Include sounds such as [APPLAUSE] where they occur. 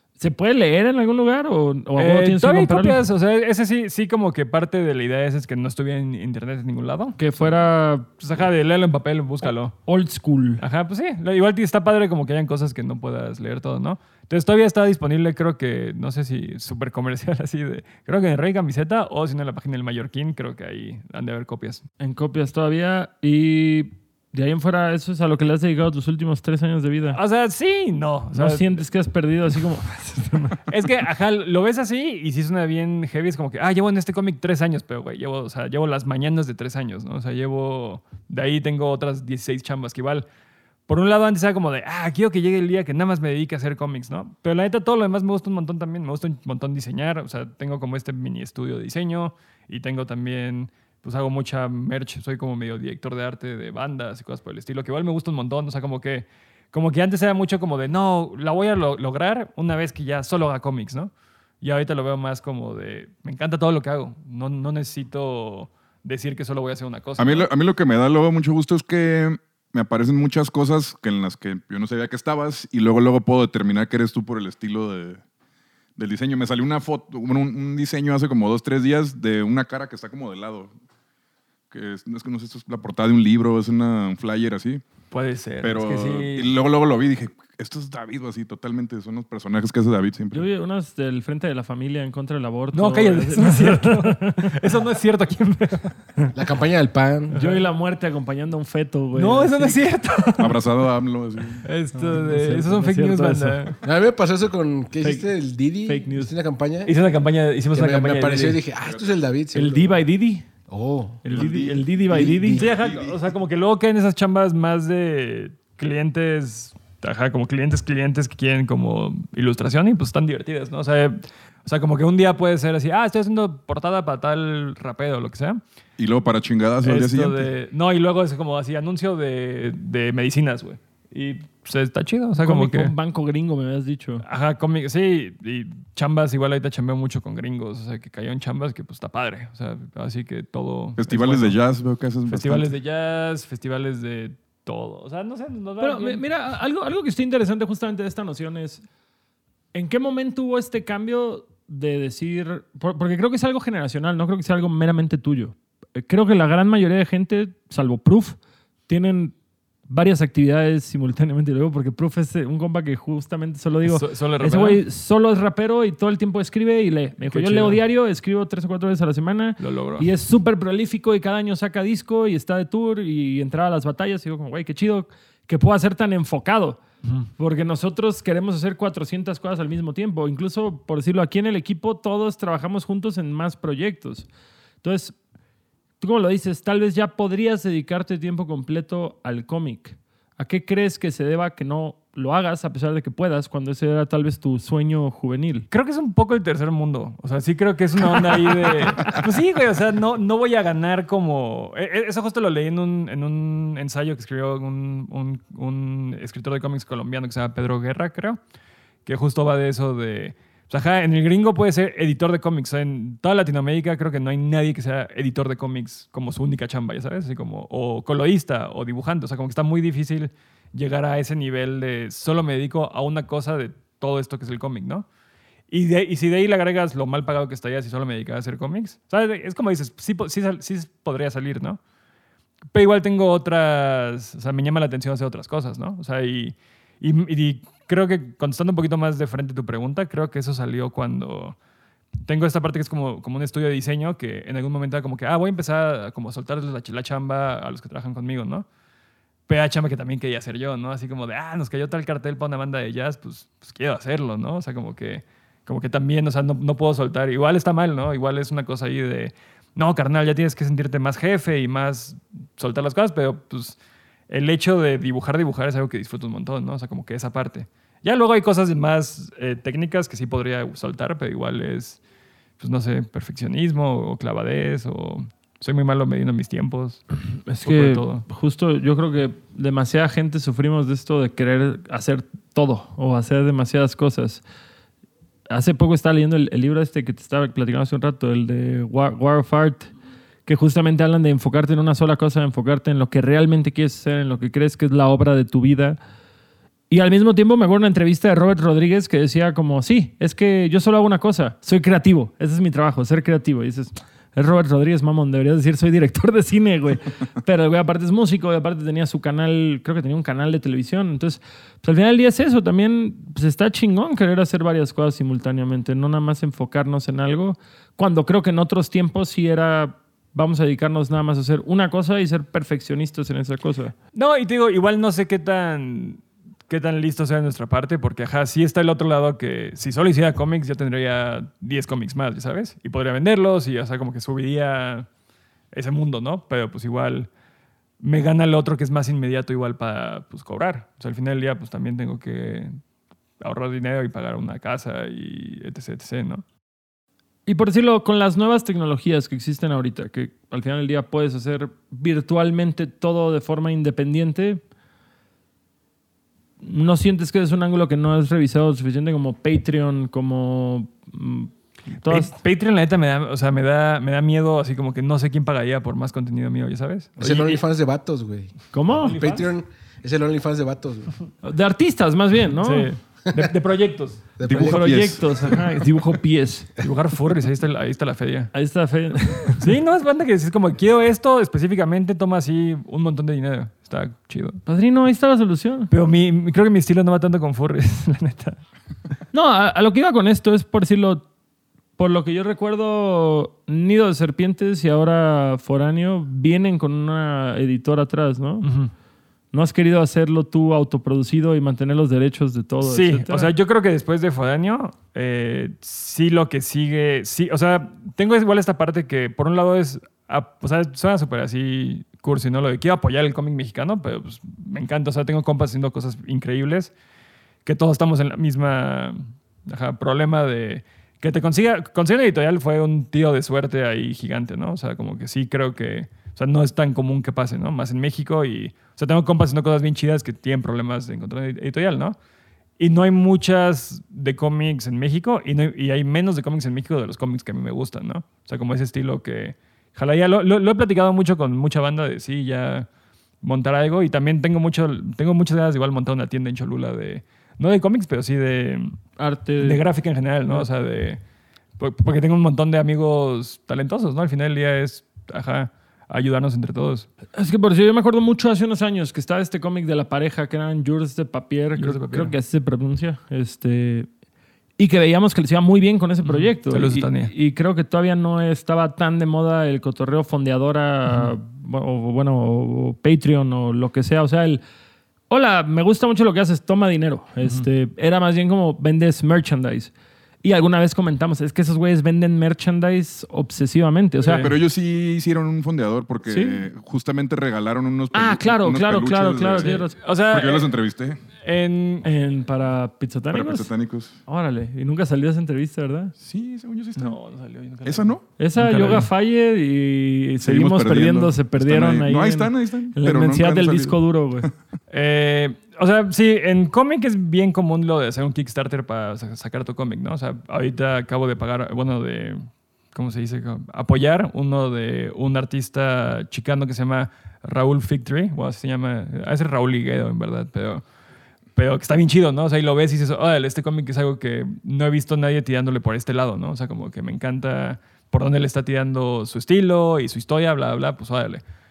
¿Se puede leer en algún lugar o, o Eh, tienes que todavía hay copias, o sea, ese sí, sí como que parte de la idea esa es que no estuviera en internet en ningún lado. Que fuera Pues ajá, de léelo en papel, búscalo. old school. Ajá, pues sí. Igual está padre como que hayan cosas que no puedas leer todo, ¿no? Entonces todavía está disponible, creo que, no sé si [LAUGHS] súper comercial así de... Creo que en Rey Camiseta o si no en la página del Mallorquín, creo que ahí han de haber copias. En copias todavía. Y de ahí en fuera, eso es a lo que le has dedicado tus últimos tres años de vida. O sea, sí, no. O sea, no sientes que has perdido así como... [LAUGHS] Es que, ajá, lo ves así y si suena bien heavy, es como que, ah, llevo en este cómic tres años, pero, güey, llevo, o sea, llevo las mañanas de tres años, ¿no? O sea, llevo, de ahí tengo otras 16 chambas que igual, por un lado antes era como de, ah, quiero que llegue el día que nada más me dedique a hacer cómics, ¿no? Pero la neta, todo lo demás me gusta un montón también, me gusta un montón diseñar, o sea, tengo como este mini estudio de diseño y tengo también, pues hago mucha merch, soy como medio director de arte de bandas y cosas por el estilo, que igual me gusta un montón, o sea, como que como que antes era mucho como de, no, la voy a lo- lograr una vez que ya solo haga cómics, ¿no? Y ahorita lo veo más como de, me encanta todo lo que hago. No, no necesito decir que solo voy a hacer una cosa. A mí, ¿no? lo, a mí lo que me da luego mucho gusto es que me aparecen muchas cosas que en las que yo no sabía que estabas y luego, luego puedo determinar que eres tú por el estilo de, del diseño. Me salió una foto, un, un diseño hace como dos, tres días de una cara que está como de lado. Que es, no es que no sé, esto es la portada de un libro, es una, un flyer así. Puede ser. Pero es que sí. y luego, luego lo vi y dije, esto es David, o así, totalmente. Son los personajes que hace David siempre. Yo vi unas del Frente de la Familia en contra del aborto. No, cállate, eso no es cierto. [LAUGHS] eso no es cierto aquí en La campaña del pan. Yo y la muerte acompañando a un feto, güey. No, eso no es cierto. Abrazado a AMLO, así. Esto No, no de, es cierto, esos son no fake news, banda. [LAUGHS] A mí me pasó eso con. ¿Qué Fake- hiciste? El Didi. fake news. ¿Hiciste una campaña? Hice una campaña, hicimos Que una me, me campaña. de apareció y dije, ah, esto es el David. El. D by Didi. Oh. El Didi, el Didi by Didi. Sí, ajá, o sea, como que luego caen esas chambas más de clientes, ajá, como clientes, clientes que quieren como ilustración y pues están divertidas, ¿no? O sea, o sea, como que un día puede ser así, ah, estoy haciendo portada para tal rapero o lo que sea. Y luego para chingadas al día siguiente. de- no, y luego es como así, anuncio de, de medicinas, güey. Y pues está chido, o sea, como que... un banco gringo, me habías dicho. Ajá, cómic, sí, y chambas, igual ahorita chambeo mucho con gringos, o sea, que cayó en chambas que pues está padre, o sea, así que todo... Festivales es de jazz, veo que haces Festivales bastante. de jazz, festivales de todo, o sea, no sé, nos va Pero bien. mira, algo, algo que está interesante justamente de esta noción es, ¿en qué momento hubo este cambio de decir, por- porque creo que es algo generacional, no creo que sea algo meramente tuyo. Eh, Creo que la gran mayoría de gente, salvo Proof, tienen varias actividades simultáneamente. Luego, porque Proof es eh, un compa que justamente solo digo, So- solo ese rapero. güey solo es rapero y todo el tiempo escribe y lee. Me dijo, Qué yo chido. leo diario, escribo tres o cuatro veces a la semana. Lo logró. Y es súper prolífico y cada año saca disco y está de tour y entra a las batallas. Y digo, como, güey, qué chido que pueda ser tan enfocado. Porque nosotros queremos hacer 400 cosas al mismo tiempo. Incluso, por decirlo, aquí en el equipo todos trabajamos juntos en más proyectos. Entonces, tú como lo dices, tal vez ya podrías dedicarte tiempo completo al cómic. ¿A qué crees que se deba que no lo hagas a pesar de que puedas cuando ese era tal vez tu sueño juvenil? Creo que es un poco el tercer mundo. O sea, sí creo que es una onda ahí de... [LAUGHS] Pues sí, güey, o sea, no, no voy a ganar como... e- e- Eso justo lo leí en un, en un ensayo que escribió un, un- un escritor de cómics colombiano que se llama Pedro Guerra, creo, que justo va de eso de... O sea, en el gringo puede ser editor de cómics. En toda Latinoamérica creo que no hay nadie que sea editor de cómics como su única chamba, ya sabes, así como... O colorista o dibujante. O sea, como que está muy difícil llegar a ese nivel de solo me dedico a una cosa de todo esto que es el cómic, ¿no? Y, de- y si de ahí le agregas lo mal pagado que estaría si solo me dedicaba a hacer cómics, ¿sabes? Es como dices, sí, sí, podría salir, ¿no? Pero igual tengo otras, o sea, me llama la atención hacer otras cosas, ¿no? O sea, y creo que contestando un poquito más de frente tu pregunta, creo que eso salió cuando tengo esta parte que es como, como un estudio de diseño que en algún momento era como que, ah, voy a empezar a como soltarles la, la chamba a los que trabajan conmigo, ¿no? Pero chamba que también quería hacer yo, ¿no? Así como de, ah, nos cayó tal cartel para una banda de jazz, pues, pues quiero hacerlo, ¿no? O sea, como que, como que también, o sea, no, no puedo soltar. Igual está mal, ¿no? Igual es una cosa ahí de, no, carnal, ya tienes que sentirte más jefe y más soltar las cosas, pero pues el hecho de dibujar, dibujar es algo que disfruto un montón, ¿no? O sea, como que esa parte. Ya luego hay cosas más eh, técnicas que sí podría soltar, pero igual es, pues no sé, perfeccionismo o clavadez o soy muy malo midiendo mis tiempos. Es que todo. justo yo creo que demasiada gente sufrimos de esto de querer hacer todo o hacer demasiadas cosas. Hace poco estaba leyendo el, el libro este que te estaba platicando hace un rato, el de War, War of Art, que justamente hablan de enfocarte en una sola cosa, enfocarte en lo que realmente quieres hacer, en lo que crees que es la obra de tu vida. Y al mismo tiempo me acuerdo una entrevista de Robert Rodríguez que decía como, sí, es que yo solo hago una cosa, soy creativo, ese es mi trabajo, ser creativo. Y dices, es Robert Rodríguez, mamón, deberías decir soy director de cine, güey. [LAUGHS] Pero el güey aparte es músico y aparte tenía su canal, creo que tenía un canal de televisión. Entonces, pues al final del día es eso, también pues, está chingón querer hacer varias cosas simultáneamente, no nada más enfocarnos en algo, cuando creo que en otros tiempos sí era... Vamos a dedicarnos nada más a hacer una cosa y ser perfeccionistas en esa cosa. No, y te digo, igual no sé qué tan, qué tan listo sea nuestra parte, porque ajá, sí está el otro lado que si solo hiciera cómics ya tendría 10 cómics más, ¿ya sabes? Y podría venderlos y, o sea, como que subiría ese mundo, ¿no? Pero pues igual me gana el otro que es más inmediato igual para pues, cobrar. O sea, al final del día pues también tengo que ahorrar dinero y pagar una casa y etc, etc, ¿no? Y por decirlo, con las nuevas tecnologías que existen ahorita, que al final del día puedes hacer virtualmente todo de forma independiente, ¿no sientes que es un ángulo que no has revisado suficiente como Patreon, como... mm, todas- Pa- Patreon, la neta, me da, o sea, me da, me da miedo, así como que no sé quién pagaría por más contenido mío, ¿ya sabes? Es el OnlyFans de vatos, güey. ¿Cómo? Patreon es el OnlyFans de vatos, güey. De artistas, más bien, ¿no? Sí. De, de proyectos. De Dibujo proyectos. Ajá, [LAUGHS] dibujo pies. Dibujar furries, ahí está, el- ahí está la feria. Ahí está fe. [LAUGHS] Sí, no es banda que es como quiero esto específicamente, toma así un montón de dinero. Está chido. Padrino, ahí está la solución. Pero mi, mi- creo que mi estilo no va tanto con furries, [LAUGHS] la neta. No, a, a lo que iba con esto es por decirlo, por lo que yo recuerdo, Nido de Serpientes y ahora Foráneo vienen con una editora atrás, ¿no? No has querido hacerlo tú autoproducido y mantener los derechos de todo. Sí, etcétera? o sea, yo creo que después de Fodaño, eh, sí lo que sigue, sí, o sea, tengo igual esta parte que por un lado es, o sea, suena súper así cursi, ¿no? Lo de quiero apoyar el cómic mexicano, pero pues, me encanta, o sea, tengo compas haciendo cosas increíbles, que todos estamos en la misma ajá, problema de que te consiga, conseguir editorial fue un tío de suerte ahí gigante, ¿no? O sea, como que sí creo que, sea, no es tan común que pase, ¿no? Más en México y, o sea, tengo compas haciendo cosas bien chidas que tienen problemas de encontrar editorial, ¿no? Y no hay muchas de cómics en México y, no hay, y hay menos de cómics en México de los cómics que a mí me gustan, ¿no? O sea, como ese estilo que... Ojalá ya lo, lo- lo he platicado mucho con mucha banda de sí, ya montar algo. Y también tengo, mucho, tengo muchas ganas de igual montar una tienda en Cholula de... No de cómics, pero sí de, Arte. de gráfica en general, ¿no? O sea, de... por- Porque tengo un montón de amigos talentosos, ¿no? Al final del día es, ajá, ayudarnos entre todos. Es que por eso yo me acuerdo mucho hace unos años que estaba este cómic de la pareja que eran Jurs de Papier, creo, de Papier. creo que así se pronuncia. Este, y que veíamos que les iba muy bien con ese proyecto. Y creo que todavía no estaba tan de moda el cotorreo fondeadora o, bueno, o Patreon o lo que sea. O sea, el... Hola, me gusta mucho lo que haces, toma dinero. Este, Era más bien como vendes merchandise. Y alguna vez comentamos, es que esos güeyes venden merchandise obsesivamente. O sea, Pero ellos sí hicieron un fondeador porque Sí. justamente regalaron unos Ah, claro, unos claro, claro, de- claro, Sí. O sea, Porque yo los eh, entrevisté en... En, para para Pizzatánicos. Pizzatánicos. Órale, y nunca salió esa entrevista, ¿verdad? Sí, según yo sí está. No, no salió. nunca ¿Esa no? Esa Nunca Yoga. Fire y seguimos, perdiendo. se perdieron ahí. No, ahí están, ahí están. En la pero inmensidad del salido. disco duro, güey. [LAUGHS] Eh, o sea, sí, en cómic es bien común lo de hacer un Kickstarter para sa- sacar tu cómic, ¿no? O sea, ahorita acabo de pagar, bueno, de, ¿cómo se dice? Apoyar uno de un artista chicano que se llama Raúl Figtree, o así se llama, a ese Raúl Higuedo, en verdad, pero, pero que está bien chido, ¿no? O sea, y lo ves y dices, órale, este cómic es algo que no he visto nadie tirándole por este lado, ¿no? O sea, como que me encanta por dónde le está tirando su estilo y su historia, bla, bla, pues órale.